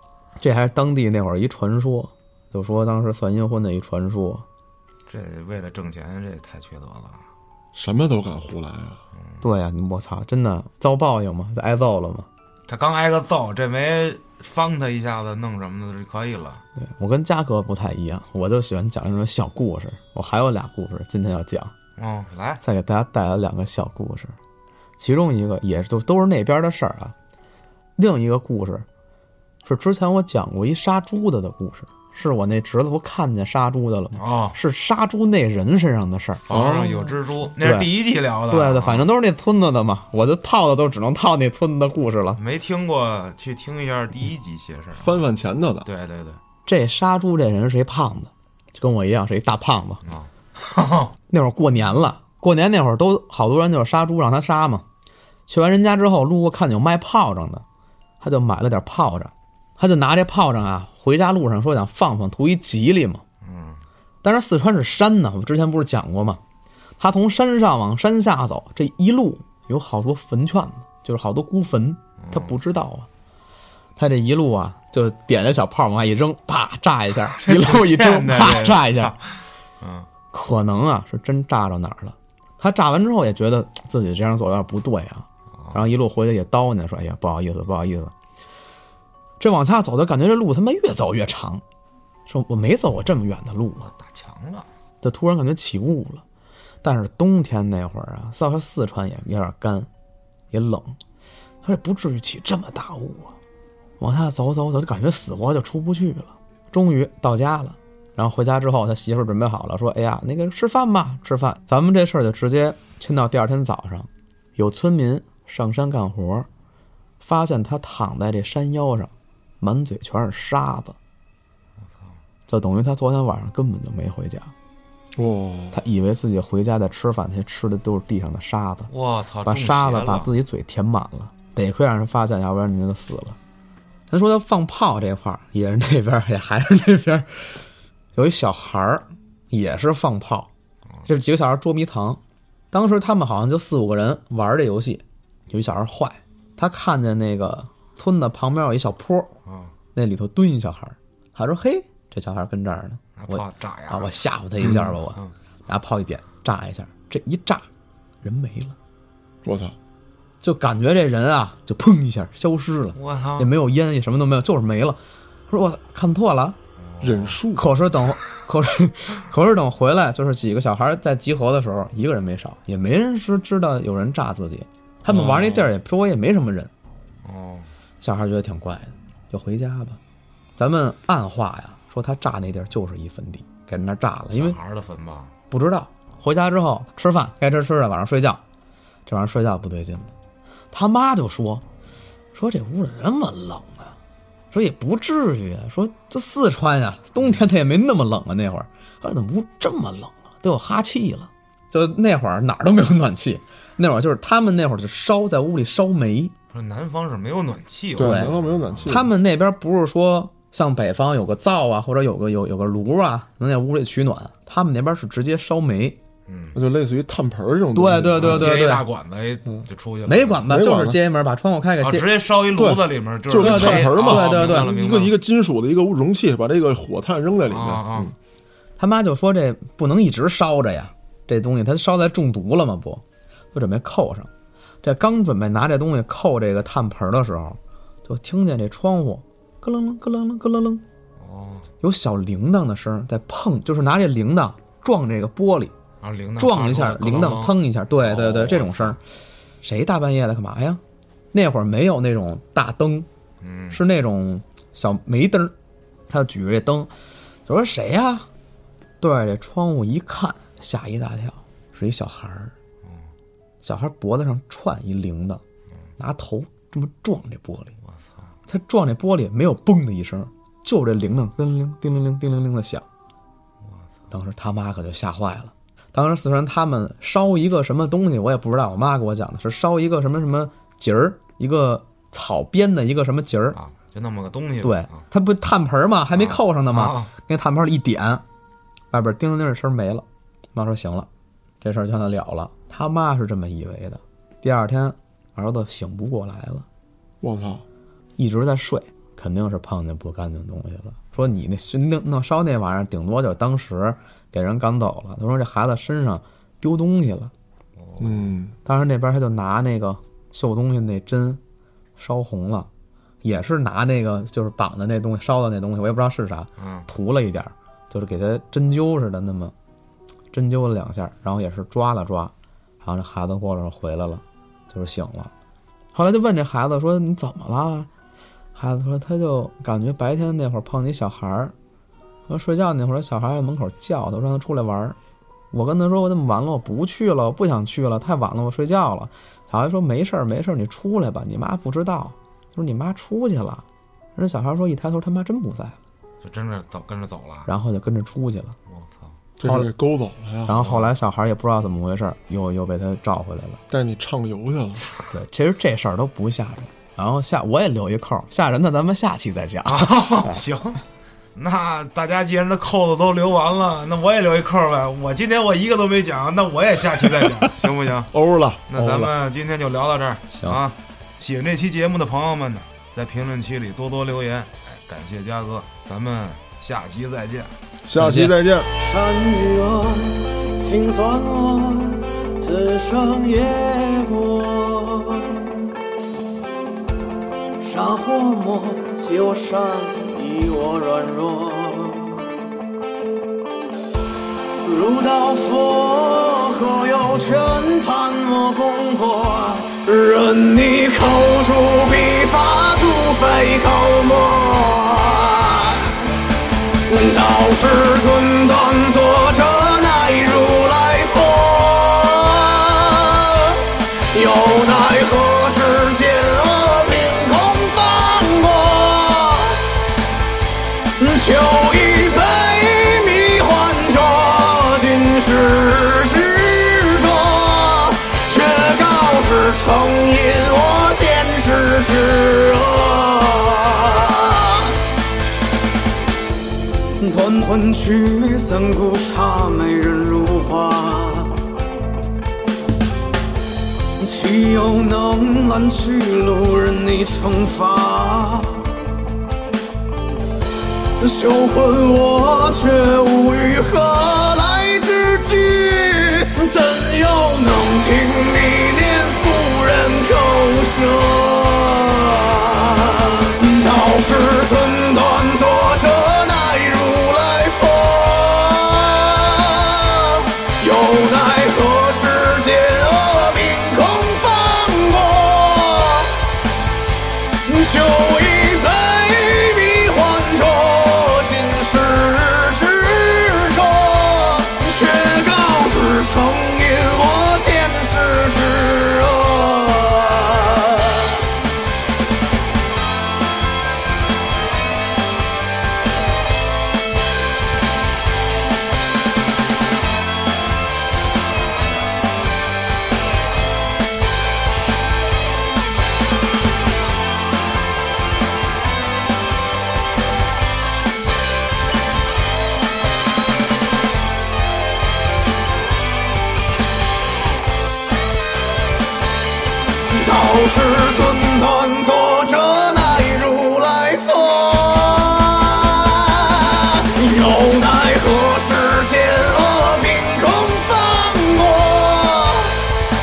这还是当地那会儿一传说，就说当时算阴婚的一传说。这为了挣钱，这也太缺德了。什么都敢胡来啊！对呀、你我操，真的遭报应嘛，挨揍了嘛。他刚挨个揍，这没方他一下子，弄什么的就可以了。对我跟嘉哥不太一样，我就喜欢讲这种小故事。我还有俩故事，今天要讲，嗯，来，再给大家带来两个小故事，其中一个也就都是那边的事儿啊。另一个故事是之前我讲过一杀猪的的故事，是我那侄子不看见杀猪的了吗？哦，是杀猪那人身上的事儿。房上有蜘蛛，那是第一季聊的。嗯对的，啊反正都是那村子的嘛，我就套的都只能套那村子的故事了。没听过，去听一下第一集邪事儿。翻翻前头的，对对对，这杀猪这人是一胖子，就跟我一样是一大胖子。啊 那会儿过年了，过年那会儿都好多人就是杀猪让他杀嘛。去完人家之后，路过看见有卖炮仗的，他就买了点炮仗，他就拿这炮仗啊，回家路上说想放放，图一吉利嘛。嗯。但是四川是山呢，我之前不是讲过吗？他从山上往山下走，这一路有好多坟圈子，就是好多孤坟，他不知道啊。他这一路啊，就点着小炮往外一扔，啪炸一下，一路一贱扔，的啪这炸一下。可能啊是真炸到哪儿了。他炸完之后也觉得自己这样做有点不对啊，然后一路回去也叨念说：“哎呀，不好意思，不好意思。”这往下走就感觉这路他妈越走越长，说我没走过这么远的路啊，打墙了，就突然感觉起雾了。但是冬天那会儿啊，到说四川也有点干，也冷，他说不至于起这么大雾啊。往下走走走，就感觉死活就出不去了。终于到家了，然后回家之后，他媳妇儿准备好了，说：“哎呀，那个吃饭吧，吃饭。”咱们这事儿就直接牵到第二天早上，有村民上山干活，发现他躺在这山腰上，满嘴全是沙子，就等于他昨天晚上根本就没回家。哇，他以为自己回家在吃饭，他吃的都是地上的沙子，我操，把中邪沙子把了自己嘴填满啊了，得亏让人发现，要不然你就死了。咱说他放炮这块儿也是那边儿，也还是那边儿，有一小孩儿也是放炮，这几个小孩捉迷藏，当时他们好像就四五个人玩儿这游戏，有一小孩坏，他看见那个村子旁边有一小坡，那里头蹲一小孩儿，他说：“嘿，这小孩儿跟这儿呢，拿我炮炸呀啊，我吓唬他一下吧，我拿炮一点炸一下，这一炸，人没了，我操，就感觉这人啊，就砰一下消失了，我操也，没有烟，也什么都没有，就是没了。他说我操看错了，忍术可是等，可是，可是等回来，就是几个小孩在集合的时候，一个人没少，也没人知知道有人炸自己。他们玩那地儿也周围也没什么人，哦，小孩觉得挺怪的，就回家吧。咱们暗话呀，说他炸那地儿就是一坟地，给人那儿炸了，因为小孩儿的坟吧，不知道。回家之后吃饭，该吃吃的，晚上睡觉，这晚上睡觉不对劲了。他妈就说：“说这屋里这么冷啊，说也不至于啊，说这四川呀、冬天它也没那么冷啊。那会儿，说怎么屋这么冷啊，都有哈气了。就那会儿哪儿都没有暖气，那会儿就是他们那会儿就烧在屋里烧煤，说南方是没有暖气对，的，南方没有暖气，他们那边不是说像北方有个灶啊，或者有个有有个炉啊，能在屋里取暖，他们那边是直接烧煤。那就类似于炭盆儿这种东西啊对对对对接一对，大管子哎就出去了，嗯没管吧，没就管是接一门，把窗户开开啊，接直。接烧一炉子里面，就是是对炭盆儿嘛，对对对啊明一白个了一个金属的一个容器，把这个火炭扔在里啊面，啊嗯，他妈就说这不能一直烧着呀，这东西它烧在中毒了吗？不，就准备扣上。这刚准备拿这东西扣这个炭盆的时候，就听见这窗户咯楞楞咯楞楞咯楞楞，哦，有小铃铛的声儿在碰，就是拿这铃铛撞这个玻璃，然后铃铛撞一下发，出来铃铛，咯砰一下，对对对，哦这种声儿，谁大半夜的干嘛呀？那会儿没有那种大灯，嗯是那种小煤灯儿，他就举着这灯，就说谁呀、对着这窗户一看，吓一大跳，是一小孩儿，嗯小孩儿脖子上串一铃铛，拿头这么撞这玻璃，我操，他撞这玻璃没有嘣的一声，就这铃铛叮铃铃叮铃铃叮铃铃的响。当时他妈可就吓坏了。当时四川他们烧一个什么东西，我也不知道，我妈给我讲的是烧一个什么什么节儿，一个草编的一个什么节儿。啊，就那么个东西吧，对啊，它不炭盆儿嘛，还没扣上呢啊嘛啊，那炭盆儿一点，外边儿叮铃铃的声儿没了。妈说行了，这事儿就算了了。他妈是这么以为的。第二天，儿子醒不过来了。我操，一直在睡，肯定是碰见不干净东西了。说你那熏弄弄烧那玩意儿，顶多就是当时给人赶走了。他说这孩子身上丢东西了，嗯，当时那边他就拿那个绣东西那针烧红了，也是拿那个就是绑的那东西烧的那东西，我也不知道是啥，嗯涂了一点儿，就是给他针灸似的那么针灸了两下，然后也是抓了抓，然后这孩子过了会儿回来了，就是醒了。后来就问这孩子说你怎么了？孩子说他就感觉白天那会儿碰见一小孩儿，说睡觉那会儿小孩儿在门口叫他，让他出来玩儿。我跟他说我这么晚了，我不去了，我不想去了，太晚了，我睡觉了。小孩说没事儿没事儿，你出来吧，你妈不知道。他说你妈出去了。人家小孩说一抬头他妈真不在了，就真是走跟着走了，然后就跟着出去了。我操，这是给勾走了呀，然后后来小孩也不知道怎么回事儿，又又被他召回来了。带你畅游去了，对，其实这事儿都不吓人。然后下我也留一扣儿，吓人的咱们下期再讲。哎行。那大家既然这扣子都留完了，那我也留一扣呗。我今天我一个都没讲，那我也下期再讲，行不行？欧了，那咱们今天就聊到这儿，行啊。喜欢这期节目的朋友们呢，在评论区里多多留言。哎，感谢嘉哥，咱们下期再见。下期再见。 山与恶，情算我，此生也过。杀或魔，欺我善意，我软弱。如道佛，何有全盘我功过？任你口诛笔伐，突飞口沫。道是寸断，作者乃如来佛。又奈何世间恶凭空放过？求一杯迷幻浊尽之恶。断魂曲三顾茶，美人如花。岂有能拦去路人你惩罚？羞魂我却无语，何来之句？怎又能听你念妇人口舌？道是寸断作者乃如来佛，又奈何世间恶名空放过？求一杯迷幻浊，尽是执着，却告知成因我前世之恶。道是寸断作者乃如来佛，又奈何世间恶名空放过？